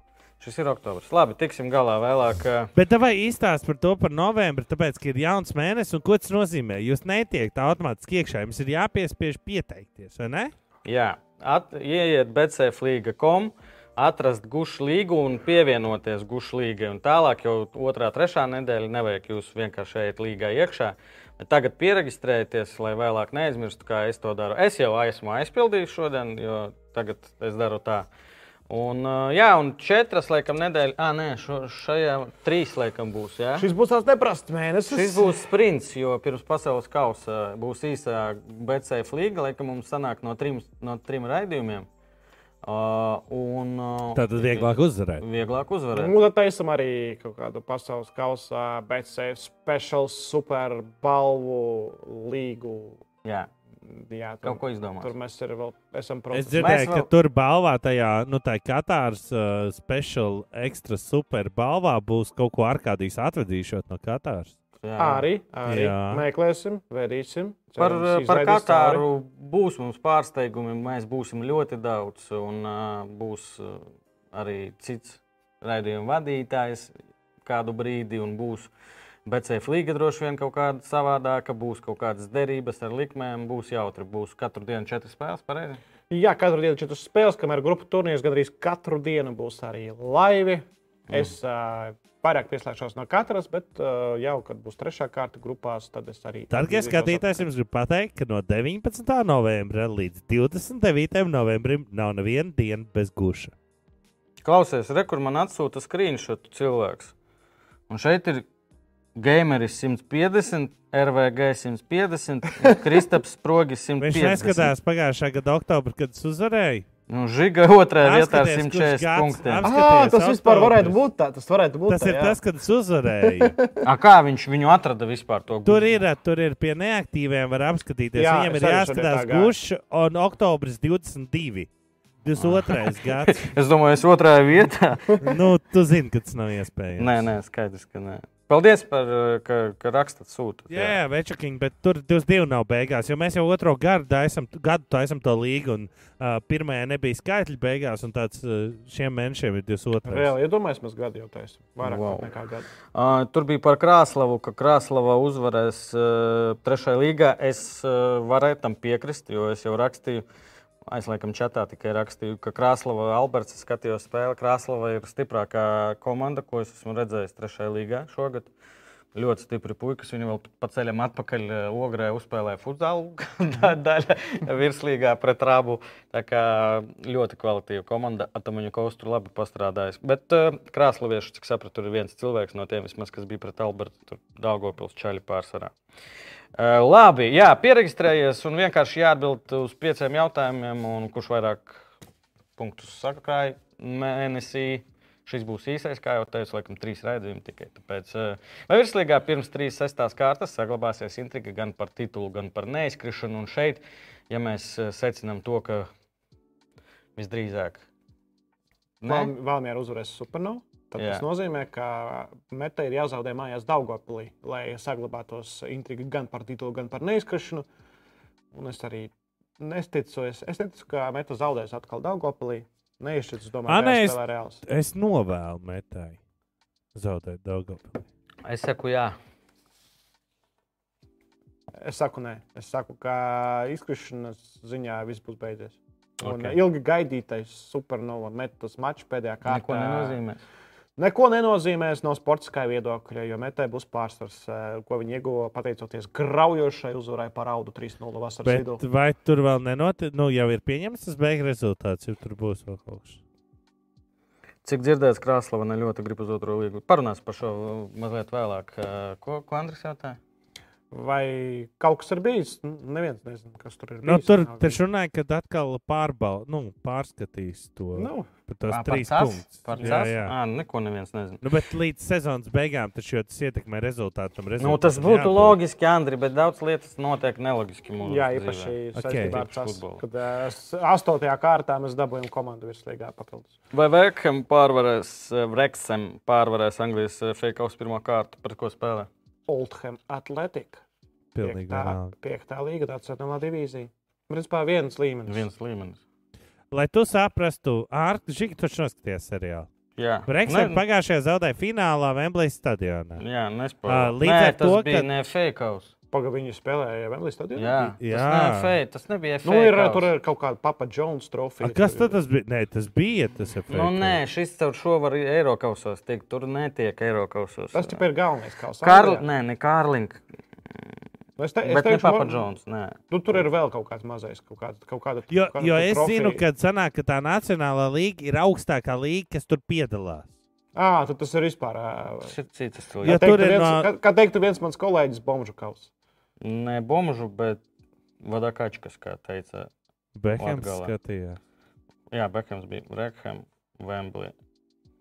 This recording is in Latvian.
Šis ir oktobris. Labi, tiksim galā vēlāk. eh, Bet tev jāizstāsta par to par novembri, tāpēc, ka ir jauns mēnesis, un ko tas nozīmē? Jūs netiekat automātiski iekšā, jums ir jāpiespiež pieteikties, vai ne? Jā, at, ieiet bcflīga.com, atrast gušu līgu un pievienoties gušu līgai. Un Tālāk jau otrā, trešā nedēļa nevajag jūs vienkārši iet līgā iekšā. Bet tagad pierakstējieties, lai vēlāk neaizmirstu, kā es to daru. Es jau esmu aizpildījis šodien, jo tagad es daru tā. Un, uh, jā, un četras, laikam, nedēļas. Ah, nē, šo, šajā trīs, laikam, būs. Jā. Šis būs tāds neprasts mēnesis. Šis būs sprints, jo pirms pasaules kausa būs īsā BCF līga, laikam mums sanāk no trim, no trim raidījumiem. Uh, un, uh, Tā tad vieglāk uzvarēt. Vieglāk uzvarēt. Nu, tad taisam arī kaut kādu pasaules kausa, bet sevi speciālu superbalvu līgu. Jā, Jā, tur, kaut ko izdomāt. tur mēs arī vēl esam Es procesā. dzirdēju, Mēs vēl... vēl- ka tur balvā, tajā nu, tā Katāras uh, special, ekstra super balvā būs kaut ko ārkārtīgi atvedīšot no Katāras. Jā. Arī, arī Jā. meklēsim, vērīsim. Par, Cerams, par izlaidīs Katāru būs mums pārsteigumi. Mēs būsim ļoti daudz, un uh, būs uh, arī cits raidījuma vadītājs kādu brīdi, un būs BCF līga droši vien kaut kāda savādāka, būs kaut kādas derības ar likmēm, būs jautri. Būs katru dienu četras spēles, pareizi? cauri. Jā, katru dienu četras spēles, kamēr grupu turnīrs gandrīz katru dienu būs arī laivi. Es Mhm. mm. pārāk pieslēgšos no katras, bet ā, jau, kad būs trešā kārta grupās, tad es arī. Darbie atgriezīšos skatītāji, atpakaļ. jums gribu pateikt, ka no 19. novembra līdz 29. novembrim nav neviena diena bez guša. Klausies, re, kur man atsūta screenshot cilvēks. Un šeit ir gameris 150, RVG 150, un Kristaps Sprogis 150. Viņš neskatās pagājušā gada oktobrī, kad es uzvarēju. Nu, Žiga otrā vietā ar Apskaties, kurš 140 gads, punktiem. apskaties. Ā, tas Skaties, vispār varētu autobus. būt tā. Tas varētu būt Tas Nu, tā, ir jā. tas, kad es uzvarēju. A, kā viņš viņu atrada vispār? To guļu? Tur ir, tur ir pie neaktīviem, var apskatīties. Jā, Jā, Viņam es ir arī šodien jāskatās tā gāju. gušs un oktobris 22. 22. gads. Es domāju, es otrā vietā. Nu, tu zini, ka tas nav iespējams. nē, nē, skaidrs, ka nē. Paldies, par, uh, ka, ka rakstat, sūtat. Jā, jā večakiņ, bet tur 22 nav beigās, jo mēs jau otro garu taisam, gadu taisam to līgu, un uh, pirmajā nebija skaitļi beigās, un tāds uh, šiem mēnešiem ir 22. Reāli iedomājamies, mēs gadu jau taisām. Vairāk Wow. wow. nekā gadu. Uh, tur bija par Krāslavu, ka Krāslava uzvarēs uh, trešajā līgā. Es uh, varēju tam piekrist, jo es jau rakstīju, aizliekam, čatā tikai rakstīju, ka Krāslava, Alberts, es skatījos spēli. Krāslava ir stiprākā komanda, ko es esmu redzējis trešajā līgā šogad. Ļoti stipri puikas. Viņi vēl pa ceļam atpakaļ eh, ogrē uzspēlēja futbolu, da- daļa virslīgā pret rābu. Tā kā ļoti kvalitatīva komanda. Atamaņakovs tur labi pastrādājis. Bet eh, krāslaviešu, cik sapratu, tur ir viens cilvēks no tiem, vismaz, kas bija pret Albertu, tur Daugopils čaļi pārsvarā. Eh, Labi, jā, pierakstējies un vienkārši jāatbild uz pieciem jautājumiem, un kurš vairāk punktus sakrāja mēnesī. Šis būs īsais, kā jau teicu, laikam, trīs raidījumi tikai. Tāpēc, eh, vai virslīgā pirms trīs sestās kārtas saglabāsies intriga gan par titulu, gan par neizkrišanu? Un šeit, ja mēs eh, secinām to, ka visdrīzāk. Nē? Vēlamies uzvarēt supernovu. Tad Jā. tas nozīmē, ka metai ir jāzaudē mājās Daugopilī, lai saglabātos intriga gan par titulu, gan par neizkrišanu. Un es arī nesticu, es, es neticu, ka meta zaudēs atkal Daugopilī. Neizšķirts, Ā, domāju, nē, ka es- tas ir reāls. Es novēlu metai zaudēt Daugavpili. Es saku, jā. Es saku, nē, es saku, ka izkrišanas ziņā viss būs beidzies. Un Ok. okay. ilgi gaidītais supernovā metas mačs pēdējā kārtā. Neko nenozīmē. Neko nenozīmēs no sportiskā viedokļa, jo metē būs pārsvars, eh, ko viņi ieguva pateicoties graujošai uzvarai par audu 3-0 vasaras Bet... Bet vidū. vai tur vēl nenotiek, nu jau ir pieņemts tas beigas rezultāts, ja tur būs vēl kaut kas? Cik dzirdēts, Krāslava ne ļoti grib uz otro līgu. Parunās par šo eh, mazliet vēlāk. Eh, Ko, ko Andris jautā? Vai kaut kas ir bijis? Nu, Neviens nezina, kas tur ir. Nu, bijis, nav tur bijis. taču runāja, kad atkal pārbal, nu, pārskatīs to, Nu, nu, par tos Ā, par trīs tas? punktus. Par Jā, tas? jā. Ā, neko neviens nezina. Nu, bet līdz sezonas beigām taču jau tas ietekmē rezultātu. tam Nu, tas rezultātam būtu jābūt. loģiski, Andri, bet daudz lietas notiek neloģiski. mūsu jā, dzīvē. īpaši Ok. saistībā ar Tīpaši to, futbolu. kad eh, s- astotajā kārtā mēs dabūjām komandu virslīgā papildus. Vai Vekham pārvarēs, eh, Vreksam pārvarēs Anglijas uh, Falkaus pirmā kārtu, par ko spēlē? Oldham Athletic. Pilnīgi Piektā, vienalga. piektā līga, tā ceturtā divīzija. Principā viens līmenis. Viens līmenis. Lai tu saprastu, Artiņš, kurš taču noskatījās seriālu. Jā, Reksam Ne- pagājušajā zaudēja finālā Vemblijas stadionā. Jā, Ā, nespēlē. līdz Nē, ar tas to, bija ka- ne Falkaus. Pagaidā viņi spēlēja Vēmlis stadionā. Jā, Jā. Tas, ne FA, tas nebija FA. Nu, ir, eh, Kaus. tur ir kaut kāda Papa Jones A, trofeja. Kas tad tas bija? Nē, tas bija tas efekts. Nu, nē, šis caur šo var Eiropausos tikt. Tur netiek Eiropausos. Tas tikai ir galvenais. Kā Karl... Nē, ne Kārlings. Nu, Es, te, es Bet ne teikšu, Papa var- Džons, nē. Nu, tur ir vēl kaut kāds mazais, kaut kāda. Kaut kāda Jo, kaut kāda nu jo tur es trofeja. zinu, ka, sanāk, ka tā Nacionālā līnija ir augstākā līnija, kas tur piedalās. Ā, tad tas ir vispār. ā, Tas ir cits Jo Kā cilvēks. tur teiktu, ir viens, no- kā, kā teiktu viens mans kolēģis Bomžukovs. Ne bomžu, bet vadakačkas, kā teica. Behems Latgalē. skatījās. Jā, Bekhams bija Rekham, Wembley.